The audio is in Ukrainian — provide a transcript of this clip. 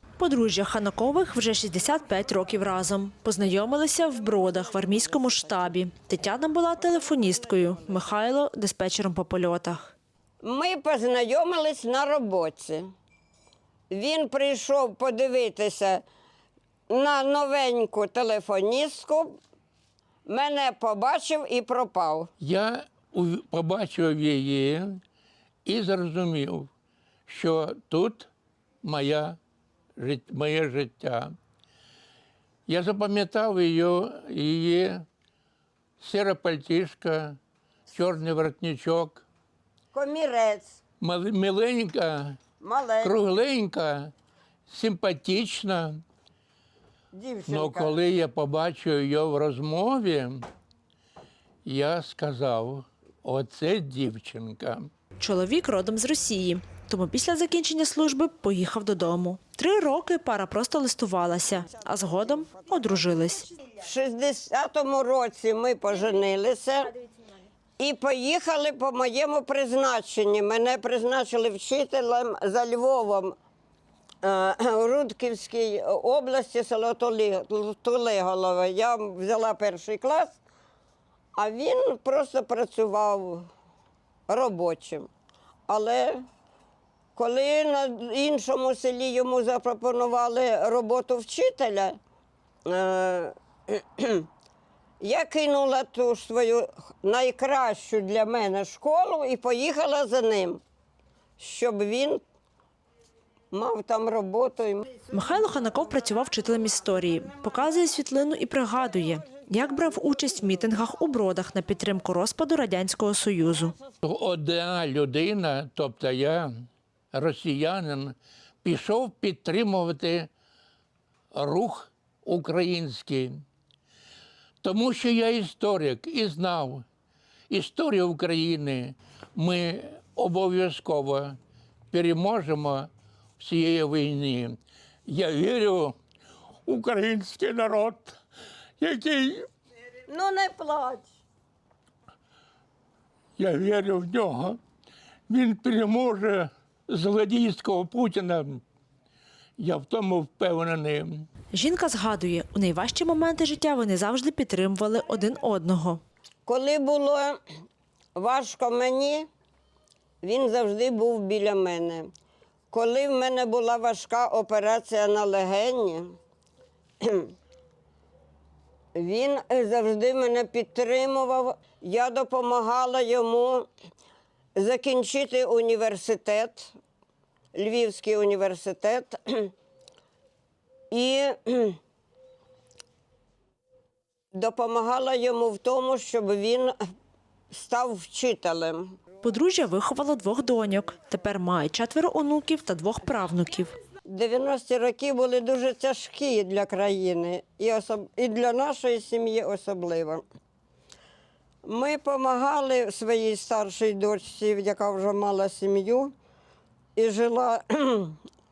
Подружжя Ханакових вже 65 років разом. Познайомилися в Бродах в армійському штабі. Тетяна була телефоністкою, Михайло – диспетчером по польотах. Ми познайомились на роботі. Він прийшов подивитися на новеньку телефоністку, мене побачив і пропав. Я побачив її і зрозумів, що тут моя, моє життя. Я запам'ятав її, її сіра пальтішка, чорний воротничок, Комірець, миленька, маленька кругленька, симпатична. дівчинка. Ну, коли я побачив її в розмові, я сказав: оце дівчинка. Чоловік родом з Росії, тому після закінчення служби поїхав додому. Три роки пара просто листувалася, а згодом одружились. В 60-му році ми поженилися і поїхали по моєму призначенню. Мене призначили вчителем за Львовом е, у Рудківській області, село Тули- Тулиголове. Я взяла перший клас, а він просто працював робочим. Але коли на іншому селі йому запропонували роботу вчителя, е, я кинула ту свою найкращу для мене школу і поїхала за ним, щоб він мав там роботу. Михайло Ханаков працював вчителем історії, показує світлину і пригадує, як брав участь в мітингах у бродах на підтримку розпаду Радянського Союзу. Одна людина, тобто я, росіянин, пішов підтримувати рух український. Тому що я історик і знав історію України. Ми обов'язково переможемо в цій війні. Я вірю в український народ, який Ну не плач. Я вірю в нього. Він переможе злодійського Путіна. Я в тому впевнений. Жінка згадує, у найважчі моменти життя вони завжди підтримували один одного. Коли було важко мені, він завжди був біля мене. Коли в мене була важка операція на легені, він завжди мене підтримував. Я допомагала йому закінчити університет, Львівський університет. І допомагала йому в тому, щоб він став вчителем. Подружжя виховало двох доньок. Тепер має четверо онуків та двох правнуків. 90-ті роки були дуже тяжкі для країни і, особ... і для нашої сім'ї особливо. Ми допомагали своїй старшій дочці, яка вже мала сім'ю і жила